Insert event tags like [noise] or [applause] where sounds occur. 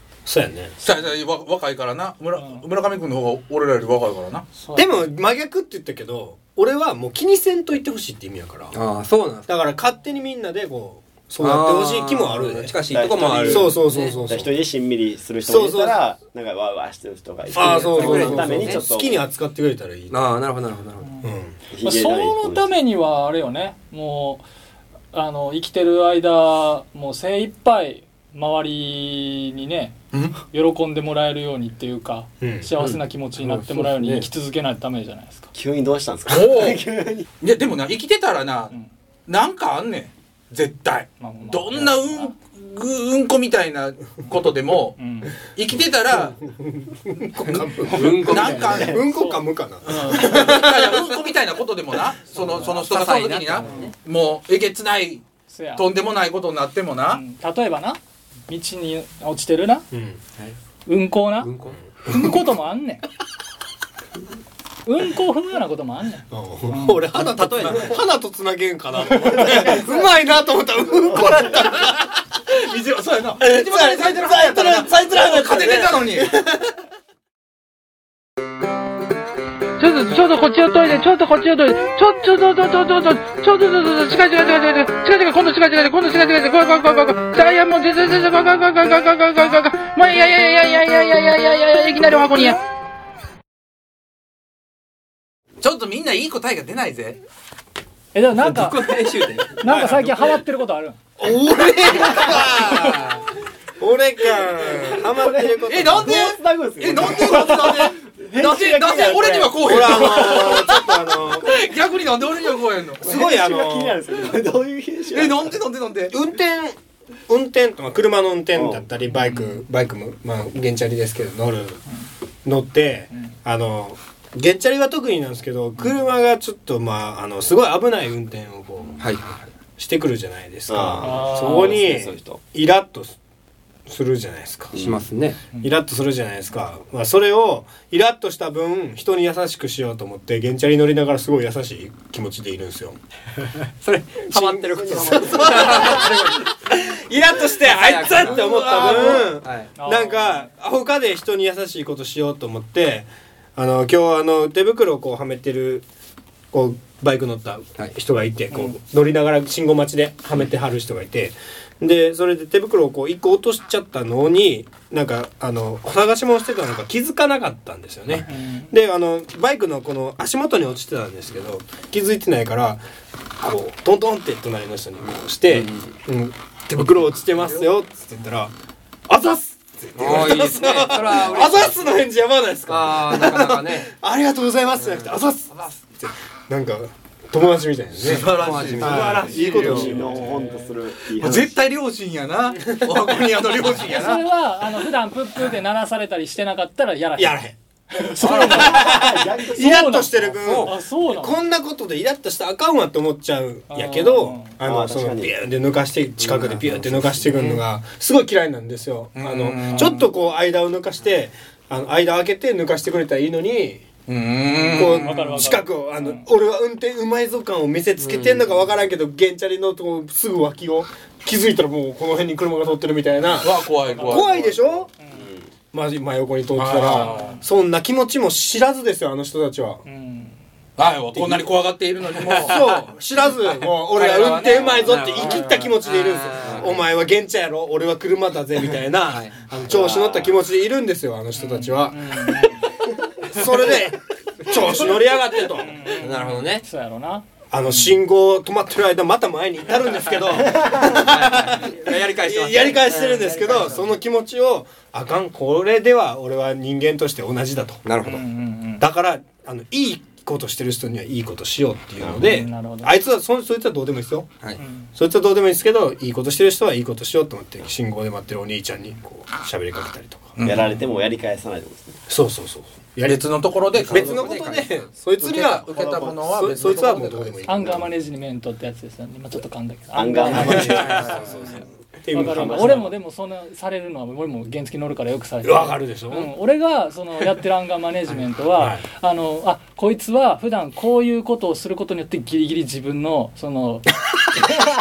そうやねそうやそうやわ若いからな村村上君の方が俺らより若いからなそうでも真逆って言ったけど俺はもう気にせんと言ってほしいって意味やからああ、そうなんですか。だから勝手にみんなでこうそうやってほしい気もあるーね近しいとこもある。そうそうそうそうだそからう一人でしんみりする人もいたらなんかわーわーしてる人がいてああそうそうそうのためにちょっと好きに扱ってくれたらいいああ、なるほど、なるほど、なるほうんまあそのためにはあれよねもうあの生きてる間もう精一杯周りにね [laughs] 喜んでもらえるようにっていうか、うん幸せな気持ちになってもらうようにうん生き続けないとダメじゃないですか、急にどうしたんですかおお急にいやでもな生きてたらな、うんなんかあんねん絶対まあまあまあどんなうんぐうんこみたいなことでもうん生きてたらど。うんこみたないんかあんねんうんこか無かなうんこみたいなことでもなそのその人がその時になもうえげつないせやとんでもないことになってもうなん例えばな道に落ちてるなうん運行なうんこ。踏むこともあ [laughs] んねん運行踏むようなこともあんねんうん俺花とつな花とつなげんかなと思ってうまいなと思ったらうんこだった水はそうやな一番最初のやったら最初の勝ててたのにちょっと、ちょっとこっちのトイレ、ちょっとこっちのトイレ、ちょ、ちょ、ちょ、ちょ、ちょ、ちょ、ちょ、ちょ、ちょ、ちょ、ちょ、近い近い近い近い近い近い、今度近い近い近い、今度近い近い近い、怖い怖い怖い怖い怖い、ダイヤもう全然全然、怖い怖い怖い怖い怖い怖い怖い怖い怖い、もういやいやいやいやいやいやいやいやいやいや、いきなりお箱にや。 [laughs] ちょっとみんないい答えが出ないぜえでもな [laughs] んどかこの編集点なんか最近ハマってることあるん俺か俺かハマってることえなんで大丈夫ですえよなんでなんでなんでなんで俺にはこうほへんらあのーちょっとあのーの逆になんで俺にはこうへんのすごいあの気になーるんですよこれどういう編集えなんでなんでなんで運転運転まあ車の運転だったりバイクバイクもまあ原チャリですけど乗る乗ってあの原チャリは特になんですけど車がちょっとまああのすごい危ない運転をこうはいはい。してくるじゃないですあかーそこそうにですねそういう人イラッとすするじゃないです [laughs] かしますね。イラッとするじゃないですか、まあ、それをイラッとした分人に優しくしようと思って原チャリ乗りながらすごい優しい気持ちでいるんです [laughs] よそれ、ハマってること。イラッとしてあいつって思った分はい。 [laughs] [laughs] なんか他で人に優しいことしようと思ってあの今日あの手袋をこうはめてるこうバイク乗った人がいて、こう乗りながら信号待ちではめてはる人がいてでそれで手袋をこう一個落としちゃったのになんかあの探し物してたのか気づかなかったんですよね。であのバイクのこの足元に落ちてたんですけど気づいてないからこうトントンって隣の人にこうして「うん手袋落ちてますよ」っつって言ったら「あざっす!」って言あわあ、れたんいいでですすねよ。。それはあ嬉しい。ざっすの返事やばないですかああ、なかなかね。 [laughs] ありがとうございますじゃなくて「あざっす!」ってなんか友達みたいなね。素晴らしい素晴らしいいいことをしのほんとするいい話絶対両親やなワゴニアの両親いややそれなはあの普段プップーで鳴らされたりしてなかったらやらへんやらへん。 [laughs] イラッとしてる分あそうなのこんなことでイラッとしたらあかんわって思っちゃうんやけどああのあーそ確のかにビューンって抜かして近くでビューンって抜かしてくるのがすごい嫌いなんですよ。あうのんちょっとこう間を抜かしてあの間開けて抜かしてくれたらいいのにうーんこわかるわかうる近くをあの俺は運転うまいぞ感を見せつけてんのかわからんけどゲンチャリのとこすぐ脇を気づいたらもうこの辺に車が通ってるみたいなわ怖い怖い怖いでしょまじ真横に通ってたあらーそんな気持ちも知らずですよあの人たちは。うんはいこんなに怖がっているのにもそう知らずもう [laughs] 俺は運転うまいぞって言い切った気持ちでいるんですよあーお前は現地やろ俺は車だぜみたいな、はいあの調子乗った気持ちでいるんですよあの人たちは、 [laughs] それで調子乗りやがってとなるほどねそうやろなあの信号止まってる間また前に至るんですけどやり返してますやり返してるんですけどその気持ちをあかんこれでは俺は人間として同じだとなるほどうんうんだからあのいいことしてる人にはいいことしようっていうので、うんなるほどあいつはそそいつはどうでもいいですよはいうんそいつはどうでもいいですけどいいことしてる人はいいことしようと思って信号で待ってるお兄ちゃんにこう喋りかけたりとか、やられてもやり返さないってことですねそうそうそうやり別のところで別のことでそいつには受けたものはそ別のそいつはもうとどころうででもいいアンガーマネジメントってやつですよね今ちょっと噛んだけどアンガーマネジメントっていうわのかがる俺もでもそんなされるのは俺も原付乗るからよくされてわかるでしょ、うん、俺がそのやってるアンガーマネジメントは、はいあのあこいつは普段こういうことをすることによってギリギリ自分のその